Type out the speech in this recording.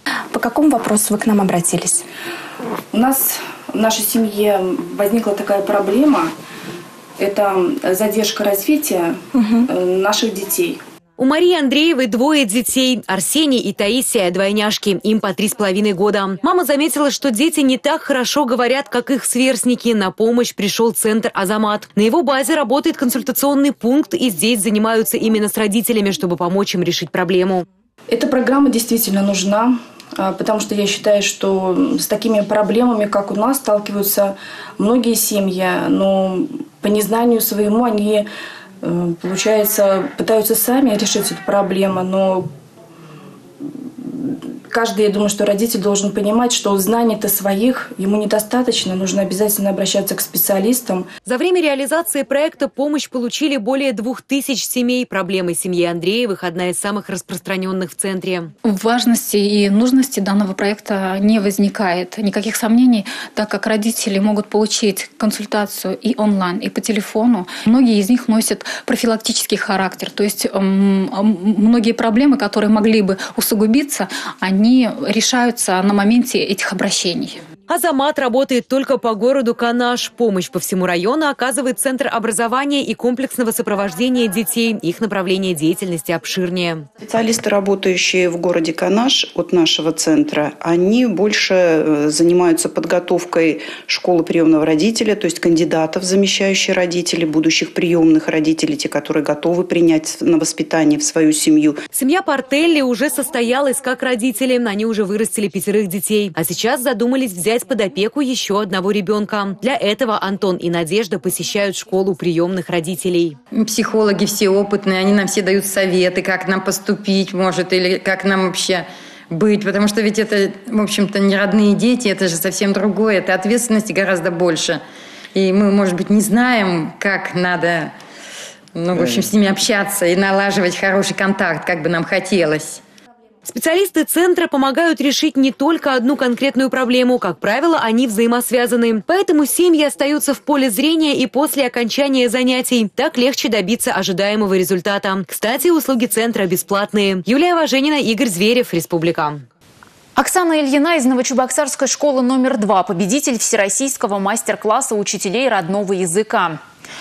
По какому вопросу вы к нам обратились? У нас в нашей семье возникла такая проблема. Это задержка развития угу. наших детей. У Марии Андреевой двое детей. Арсений и Таисия – двойняшки. Им по три с половиной года. Мама заметила, что дети не так хорошо говорят, как их сверстники. На помощь пришел центр «Азамат». На его базе работает консультационный пункт, и здесь занимаются именно с родителями, чтобы помочь им решить проблему. Эта программа действительно нужна, а, потому что я считаю, что с такими проблемами, как у нас, сталкиваются многие семьи, но по незнанию своему они получается, пытаются сами решить эту проблему, но каждый, я думаю, что родитель должен понимать, что знаний-то своих ему недостаточно, нужно обязательно обращаться к специалистам. За время реализации проекта помощь получили более двух тысяч семей. Проблемы семьи Андреевых – одна из самых распространенных в центре. Важности и нужности данного проекта не возникает. Никаких сомнений, так как родители могут получить консультацию и онлайн, и по телефону. Многие из них носят профилактический характер, то есть многие проблемы, которые могли бы усугубиться, они решаются на моменте этих обращений. Азамат работает только по городу Канаш. Помощь по всему району оказывает Центр образования и комплексного сопровождения детей. Их направление деятельности обширнее. Специалисты, работающие в городе Канаш от нашего центра, они больше э, занимаются подготовкой школы приемного родителя, то есть кандидатов, замещающих родителей, будущих приемных родителей, те, которые готовы принять на воспитание в свою семью. Семья Портелли уже состоялась как родители. Они уже вырастили пятерых детей. А сейчас задумались взять взять под опеку еще одного ребенка. Для этого Антон и Надежда посещают школу приемных родителей. Психологи все опытные, они нам все дают советы, как нам поступить, может, или как нам вообще быть, потому что ведь это, в общем-то, не родные дети, это же совсем другое, это ответственности гораздо больше. И мы, может быть, не знаем, как надо, ну, в общем, с ними общаться и налаживать хороший контакт, как бы нам хотелось. Специалисты центра помогают решить не только одну конкретную проблему. Как правило, они взаимосвязаны. Поэтому семьи остаются в поле зрения и после окончания занятий. Так легче добиться ожидаемого результата. Кстати, услуги центра бесплатные. Юлия Важенина, Игорь Зверев, Республика. Оксана Ильина из Новочебоксарской школы номер два, победитель всероссийского мастер-класса учителей родного языка.